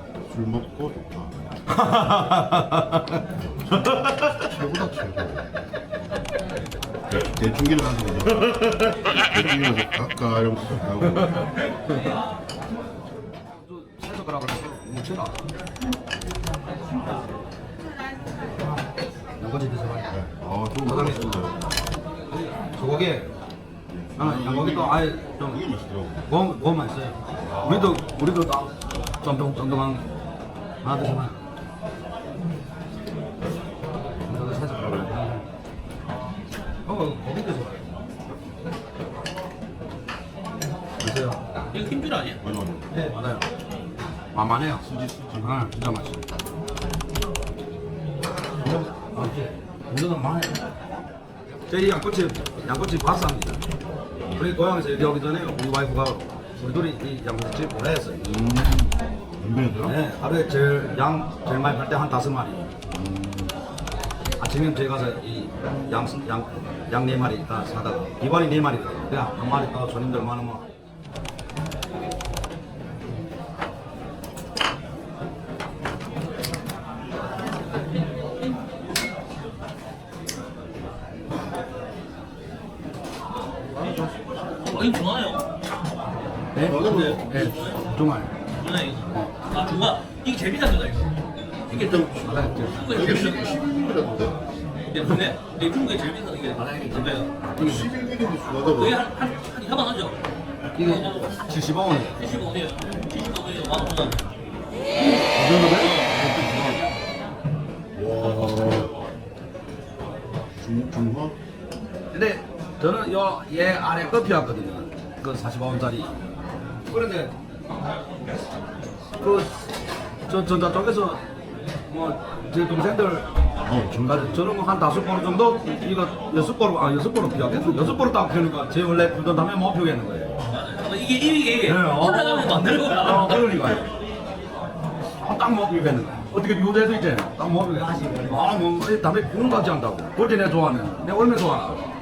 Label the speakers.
Speaker 1: 술 먹고 좋다. 최고다 최고. 대- 대충기를 하는 거죠. 대충기에서 가까 이러면서 하고
Speaker 2: 세 젓가락을 해서 묻혀라. 양꼬치 드셔 봐요.
Speaker 1: 아거 같습니다.
Speaker 2: 소고기. 나는 양고기도 아예
Speaker 1: 이게
Speaker 2: 좀
Speaker 1: 맛있더라고.
Speaker 2: 고만 고만 있어요. 우리도 우리도 쫀득한 하나 드셔봐. 이거 세 젓가락. 어 고기 드셔봐. 드세요.
Speaker 3: 이거 힘줄 아니야?
Speaker 1: 맞아 맞아.
Speaker 2: 네 맞아요. 만만해요. 수지 수지. 아 진짜 맛있어. 이거는 많아요. 저희 양꼬치 양꼬치 밥상입니다. 우리 고향에서 여기 오기 전에 우리 와이프가 우리 둘이 이 양꼬치 오래 했어요.
Speaker 1: 음. 연변이더라.
Speaker 2: 네, 하루에 제일 양 제일 많이 팔 때 한 다섯 마리. 아침에 저희 가서 이양양양 네 마리 다 사다가 기반이 네 마리. 그냥 한 마리 더 손님들 많으면
Speaker 3: 어, 이거 좋아요
Speaker 2: 네,
Speaker 1: 맞아요.
Speaker 2: 네, 중알.
Speaker 3: 누나 이거 아 중간 이게 비싼 거다 이거 이게 좀
Speaker 2: 맞아요.
Speaker 1: 이게
Speaker 3: 제일 비싼
Speaker 1: 11mm라던데?
Speaker 3: 이게 근데 이게 중국에 비싼 이게 담배가
Speaker 1: 11mm도
Speaker 3: 그게
Speaker 1: 중하다고.
Speaker 3: 한한 이만원 하죠
Speaker 2: 이게 75원.
Speaker 3: 75원이에요 75원이에요 만 원보다
Speaker 2: 이 정도면?
Speaker 1: 와. 중 중화?
Speaker 2: 근데 저는 요얘 아래 커피 왔거든요. 그 45원짜리. 그런데 그저 전자 쪽에서 뭐 제 동생들
Speaker 1: 어 정말.
Speaker 2: 저는 뭐한 다섯 보루 정도 이거 여섯 보루 아 여섯 보루 피웠겠어. 여섯 보루 딱 피우니까 제 원래 불던 다음에 못 피우겠는 거예요.
Speaker 3: 아, 이게 이게
Speaker 2: 네, 어.
Speaker 3: 올라가면 만드는 거야
Speaker 2: 어, 그러니까요. 아, 딱못 피우겠는 거야. 어떻게 유대도 있잖아요. 딱못 피우겠는 거야. 아, 뭐 담배 피우는 거 같지 않다고. 그렇게 내가 좋아하는. 내가 얼마나 좋아하나.